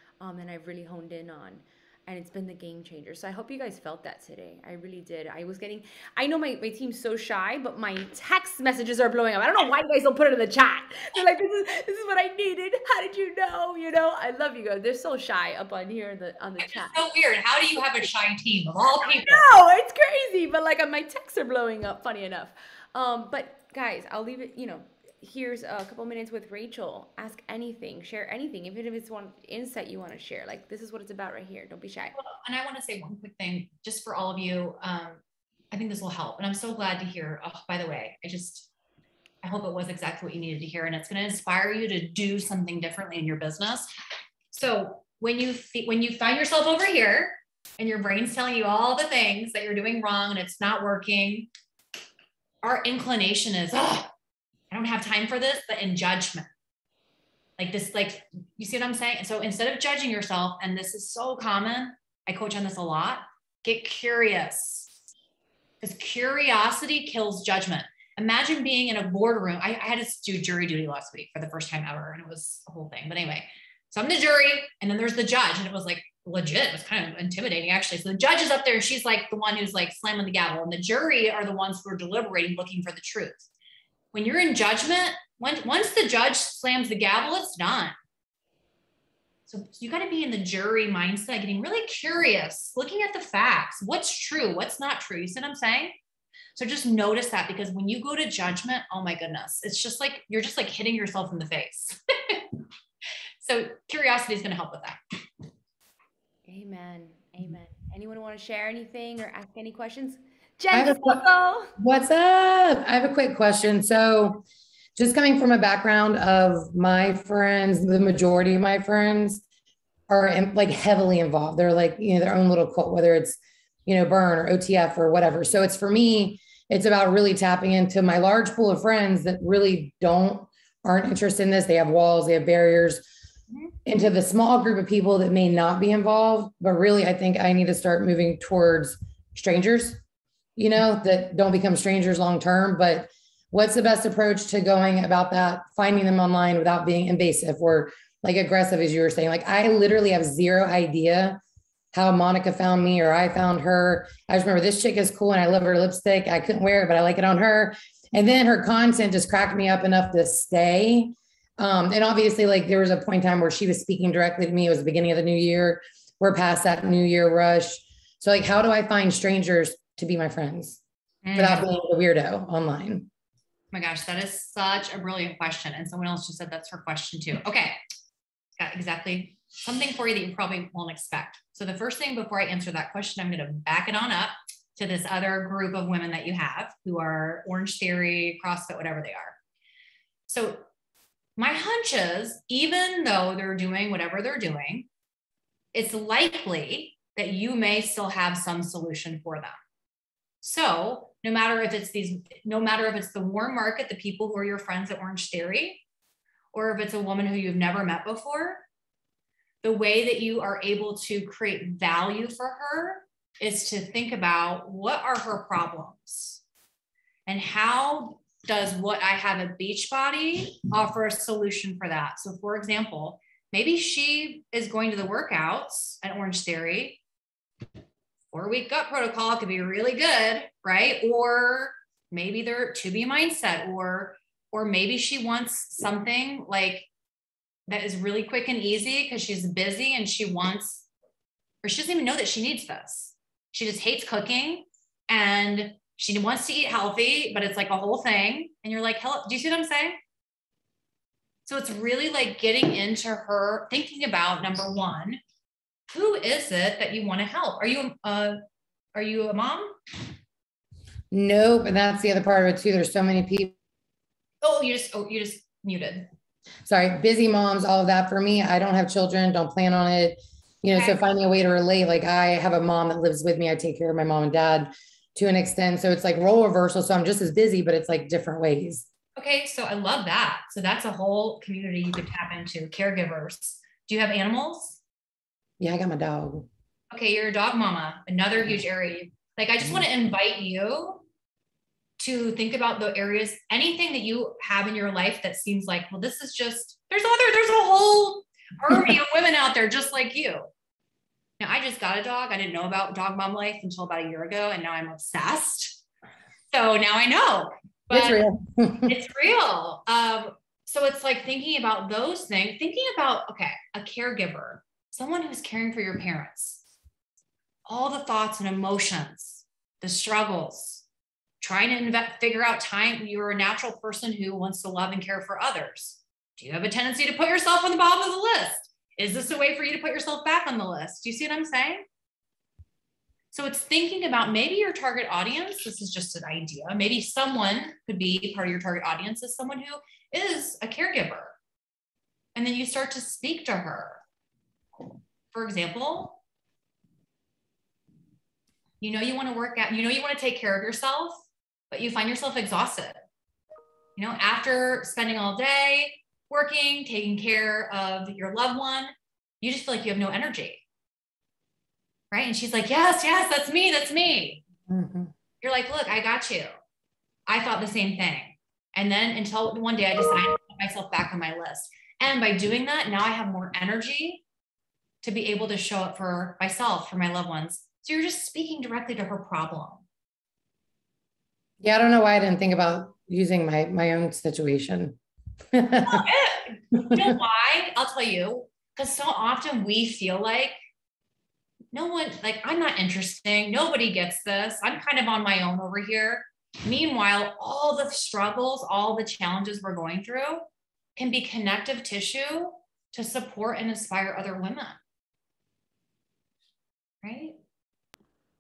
um, and I've really honed in on and it's been the game changer. So I hope you guys felt that today. I really did. I was getting, I know my, my team's so shy, but my text messages are blowing up. I don't know why you guys don't put it in the chat. They're like, this is this is what I needed. How did you know? You know, I love you guys. They're so shy up on here in the on the it's chat. So weird. How do you have a shy team of all people? No, it's crazy. But like my texts are blowing up. Funny enough. Um, but guys, I'll leave it. You know, here's a couple minutes with Rachael. Ask anything, share anything, even if it's one insight you want to share. Like this is what it's about right here. Don't be shy. And I want to say one quick thing, just for all of you. Um, I think this will help, and I'm so glad to hear. Oh, by the way, I just I hope it was exactly what you needed to hear, and it's going to inspire you to do something differently in your business. So when you when you find yourself over here and your brain's telling you all the things that you're doing wrong and it's not working, our inclination is, oh, don't have time for this, but in judgment. Like this, like, you see what I'm saying? So instead of judging yourself, and this is so common, I coach on this a lot, get curious. Because curiosity kills judgment. Imagine being in a boardroom. I, I had to do jury duty last week for the first time ever, and it was a whole thing. But anyway, So I'm the jury, and then there's the judge, and it was like legit. It was kind of intimidating, actually. So the judge is up there, and she's like the one who's like slamming the gavel, and the jury are the ones who are deliberating, looking for the truth. When you're in judgment, once once the judge slams the gavel, it's done. So you got to be in the jury mindset, getting really curious, looking at the facts. What's true? What's not true? You see what I'm saying? So just notice that because when you go to judgment, oh my goodness, it's just like you're just like hitting yourself in the face. so curiosity is going to help with that. Amen. Amen. Anyone want to share anything or ask any questions? Jen, qu- what's up? I have a quick question. So, just coming from a background of my friends, the majority of my friends are like heavily involved. They're like, you know, their own little cult, whether it's, you know, burn or OTF or whatever. So it's for me, it's about really tapping into my large pool of friends that really don't, aren't interested in this. They have walls, they have barriers mm-hmm. into the small group of people that may not be involved. But really, I think I need to start moving towards strangers, you know, that don't become strangers long term, but what's the best approach to going about that finding them online without being invasive or like aggressive as you were saying? Like i literally have zero idea how monica found me or i found her. I just remember this chick is cool and i love her lipstick. I couldn't wear it but i like it on her. And then her content just cracked me up enough to stay. Um, and obviously like there was a point in time where she was speaking directly to me. It was the beginning of the new year. We're past that new year rush. So like how do i find strangers to be my friends mm. without being a weirdo online my gosh, that is such a brilliant question. And someone else just said that's her question too. Okay, got exactly something for you that you probably won't expect. So the first thing before I answer that question, I'm going to back it on up to this other group of women that you have who are Orangetheory, CrossFit, whatever they are. So my hunch is, even though they're doing whatever they're doing, it's likely that you may still have some solution for them. So no matter if it's these, no matter if it's the warm market, the people who are your friends at Orangetheory, or if it's a woman who you've never met before, the way that you are able to create value for her is to think about what are her problems and how does what I have at Beachbody offer a solution for that. So, for example, maybe she is going to the workouts at Orangetheory four week gut protocol could be really good, right? Or maybe they're to be mindset, or or maybe she wants something like that is really quick and easy because she's busy and she wants, or she doesn't even know that she needs this. She just hates cooking and she wants to eat healthy, but it's like a whole thing. And you're like, hello, do you see what I'm saying? So it's really like getting into her thinking about number one, who is it that you want to help? Are you uh are you a mom? Nope. And that's the other part of it too. There's so many people. Oh, you just oh you just muted. Sorry, busy moms, all of that for me. I don't have children, don't plan on it. You know, okay. so finding a way to relate. Like I have a mom that lives with me. I take care of my mom and dad to an extent. So it's like role reversal. So I'm just as busy, but it's like different ways. Okay. So I love that. So that's a whole community you could tap into. Caregivers. Do you have animals? Yeah, I got my dog. Okay, you're a dog mama, another huge area. Like, I just want to invite you to think about the areas, anything that you have in your life that seems like, well, this is just, there's other, there's a whole army of women out there just like you. Now, I just got a dog. I didn't know about dog mom life until about a year ago, and now I'm obsessed. So now I know. But it's real. it's real. Um, so it's like thinking about those things, thinking about, okay, a caregiver someone who's caring for your parents, all the thoughts and emotions, the struggles, trying to inve- figure out time. You're a natural person who wants to love and care for others. Do you have a tendency to put yourself on the bottom of the list? Is this a way for you to put yourself back on the list? Do you see what I'm saying? So it's thinking about maybe your target audience. This is just an idea. Maybe someone could be part of your target audience is someone who is a caregiver. And then you start to speak to her for example, you know you want to work out, you know you want to take care of yourself, but you find yourself exhausted. You know, after spending all day working, taking care of your loved one, you just feel like you have no energy. Right. And she's like, Yes, yes, that's me. That's me. Mm-hmm. You're like, Look, I got you. I thought the same thing. And then until one day I decided to put myself back on my list. And by doing that, now I have more energy to be able to show up for myself, for my loved ones. So you're just speaking directly to her problem. Yeah, I don't know why I didn't think about using my my own situation. Oh, you know why? I'll tell you. Because so often we feel like no one, like, I'm not interesting. Nobody gets this. I'm kind of on my own over here. Meanwhile, all the struggles, all the challenges we're going through can be connective tissue to support and inspire other women. Right?